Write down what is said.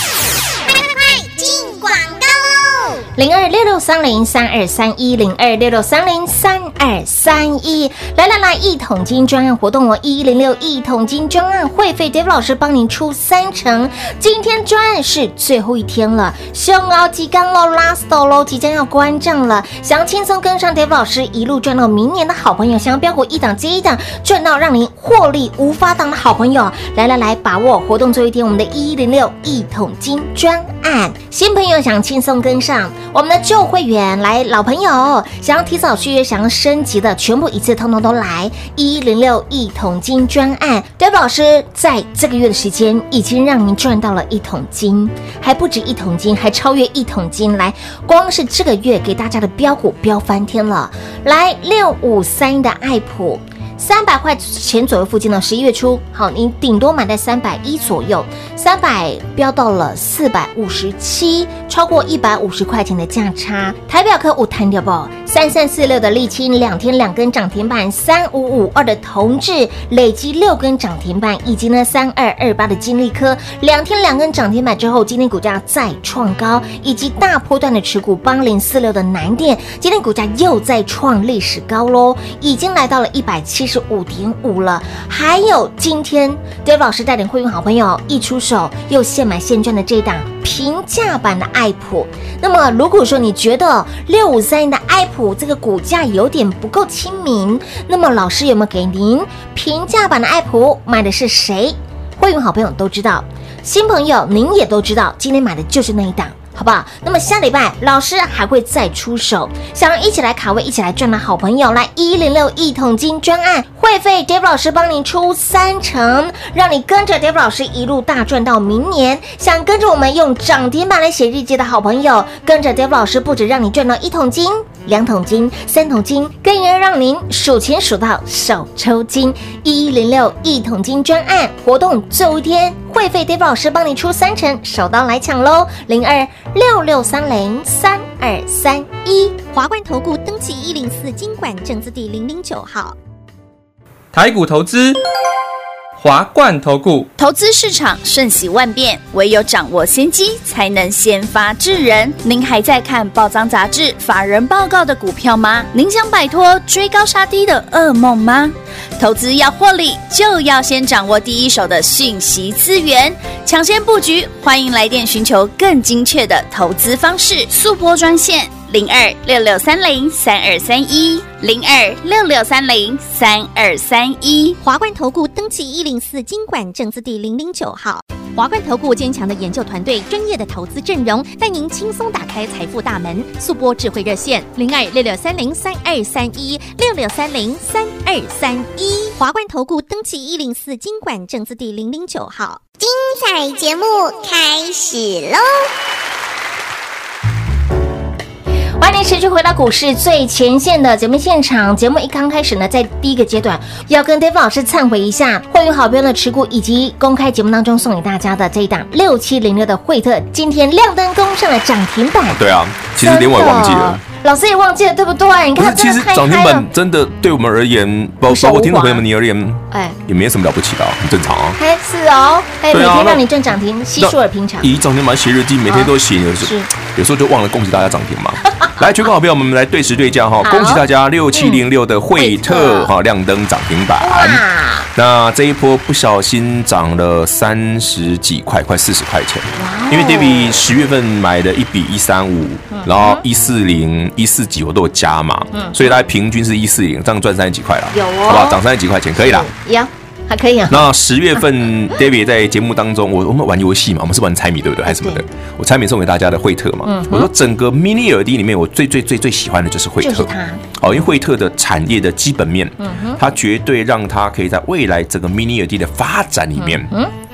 零二六六三零三二三一零二六六三零三二三一，来来来，一桶金专案活动哦，一零六一桶金专案会费，Dave 老师帮您出三成。今天专案是最后一天了，胸凹鸡肝喽，last 喽，即将要关账了。想要轻松跟上 Dave 老师一路赚到明年的好朋友，想要标股一档接一档赚到让您获利无法挡的好朋友，来来来，把握活动最后一天，我们的一一零六一桶金专案，新朋友想轻松跟上，我们的旧会员来，老朋友想要提早续约、想要升级的，全部一次通通都来一零六一桶金专案。d a v 老师在这个月的时间已经让您赚到了一桶金，还不止一桶金，还超越一桶金。来，光是这个月给大家的标股标翻天了，来六五三的爱普。三百块钱左右附近呢，十一月初，好，你顶多买在三百一左右，三百飙到了四百五十七，超过一百五十块钱的价差。台表科五谈掉不？三三四六的沥青，两天两根涨停板，三五五二的同志累积六根涨停板，以及呢三二二八的金利科，两天两根涨停板之后，今天股价再创高，以及大波段的持股八零四六的南电，今天股价又再创历史高喽，已经来到了一百七十五点五了。还有今天 d a v 老师带领会员好朋友一出手又现买现赚的这一档平价版的爱普。那么如果说你觉得六五三的爱普这个股价有点不够亲民，那么老师有没有给您平价版的爱普买的是谁？会员好朋友都知道，新朋友您也都知道，今天买的就是那一档好不好？那么下礼拜老师还会再出手，想要一起来卡位、一起来赚的好朋友，来一零六一桶金专案会费，Dave 老师帮您出三成，让你跟着 Dave 老师一路大赚到明年。想跟着我们用涨停板来写日记的好朋友，跟着 Dave 老师不止让你赚到一桶金、两桶金、三桶金，更要让您数钱数到手抽筋。一零六一桶金专案活动最后一天，会费 Dave 老师帮你出三成，手刀来抢喽！零二六六三零三二三一。华冠投顾登记一零四经管证字第零零九号。台股投资，华冠投顾。投资市场瞬息万变，唯有掌握先机，才能先发制人。您还在看报章杂志、法人报告的股票吗？您想摆脱追高杀低的噩梦吗？投资要获利，就要先掌握第一手的讯息资源，抢先布局。欢迎来电寻求更精确的投资方式，速拨专线。零二六六三零三二三一，零二六六三零三二三一。华冠投顾登记一零四经管证字第零零九号。华冠投顾坚强的研究团队，专业的投资阵容，带您轻松打开财富大门。速播智慧热线零二六六三零三二三一六六三零三二三一。华冠投顾登记一零四经管证字第零零九号。彩节目开始喽！欢迎您持续回到股市最前线的节目现场。节目一刚开始呢，在第一个阶段要跟 Dave 老师忏悔一下会员好朋友的持股，以及公开节目当中送给大家的这一档六七零六的惠特，今天亮灯攻上了涨停板。对啊，其实连我也忘记真了的。，老师也忘记了，对不对？你不是，看，其真实的太涨停嗨了板，真的对我们而言，包不是包括听无众朋友关们你而言，哎，也没什么了不起的啊，很正常啊。还是哦，哎，每对啊天那让你赚涨停，稀疏而平常。以涨停板写日记，每天都写，有时啊是有时候就忘了恭喜大家涨停嘛。 来，全国好朋友们，我们来对时对价哈，好恭喜大家六七零六的惠惠特特哈亮灯涨停板。哇，那这一波不小心涨了三十几块，快四十块钱。因为 David 十月份买的一比一三五，嗯然后一四零、一四几我都有加嘛，所以大概平均是一四零，这样赚三十几块了，有哦好不好？涨三十几块钱可以啦。呀，还可以啊。那十月份 David 在节目当中，我我们玩游戏嘛，我们是玩猜谜对不对，还是什么的？我猜谜送给大家的惠特嗯嘛，我说整个 Mini LED 里面，我最最最最喜欢的就是惠就是特它，哦，因为惠特的产业的基本面，嗯它绝对让它可以在未来整个 Mini LED 的发展里面，嗯